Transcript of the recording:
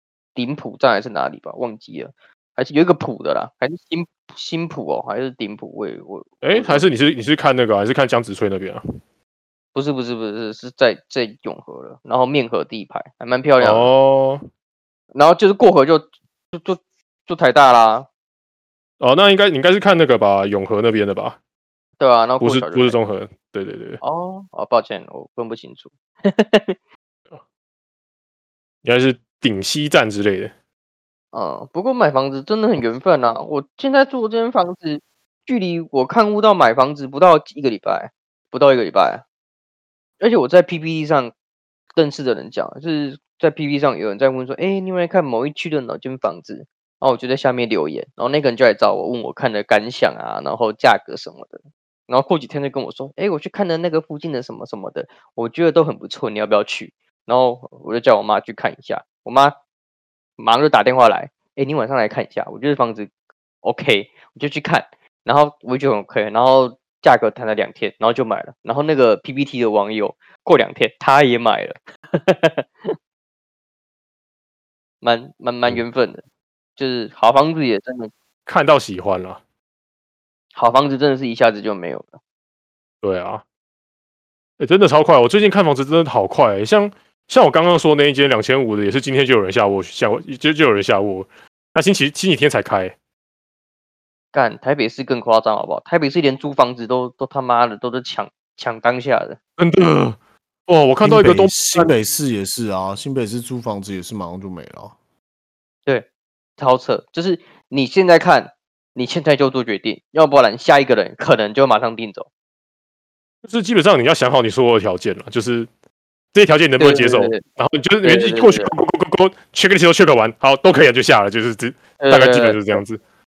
顶埔站还是哪里吧，忘记了，还是有一个埔的啦，还是新新埔哦，还是顶埔？我也我哎、还是你是你是看那个、啊，还是看江直翠那边啊？不是不是不是是在在永和了，然后面河第一排还蛮漂亮的，哦然后就是过河就就就就台大啦，哦，那应该你应该是看那个吧，永和那边的吧？对吧、啊？然后不过是桥就不是台中和，对对对，哦哦，抱歉，我分不清楚。应该是顶西站之类的。嗯，不过买房子真的很缘分啊！我现在住的这间房子，距离我看屋到买房子不到一个礼拜，不到一个礼拜。而且我在 PPT 上认识的人讲，就是在 PPT 上有人在问说：“哎，你有没有看某一区的哪间房子？”然后我就在下面留言，然后那个人就来找我问我看的感想啊，然后价格什么的。然后过几天就跟我说：“哎，我去看了那个附近的什么什么的，我觉得都很不错，你要不要去？”然后我就叫我妈去看一下，我妈马上就打电话来，哎，你晚上来看一下，我觉得房子 OK，我就去看，然后我就觉得很 OK，然后价格谈了两天，然后就买了，然后那个 PPT 的网友过两天他也买了，蛮蛮蛮缘分的，就是好房子也真的，看到喜欢了，好房子真的是一下子就没有了，对啊，哎、真的超快！我最近看房子真的好快、欸，像像我刚刚说那一间两千五的，也是今天就有人下卧，下卧就就有人下卧，那星期星期天才开欸、干台北市更夸张好不好？台北市连租房子都都他妈的都是抢抢当下的。真的。哦，我看到一个新北东新北市也是啊，新北市租房子也是马上就没了啊。超扯，就是你现在看，你现在就做决定，要不然下一个人可能就马上订走。就是基本上你要想好你所有的条件了，就是这些条件你能不能接受，对对对然后你就是对对原地对过去对勾勾勾勾勾 check 都 check 完，好都可以了就下了，就是这对大概对基本对就是这样子。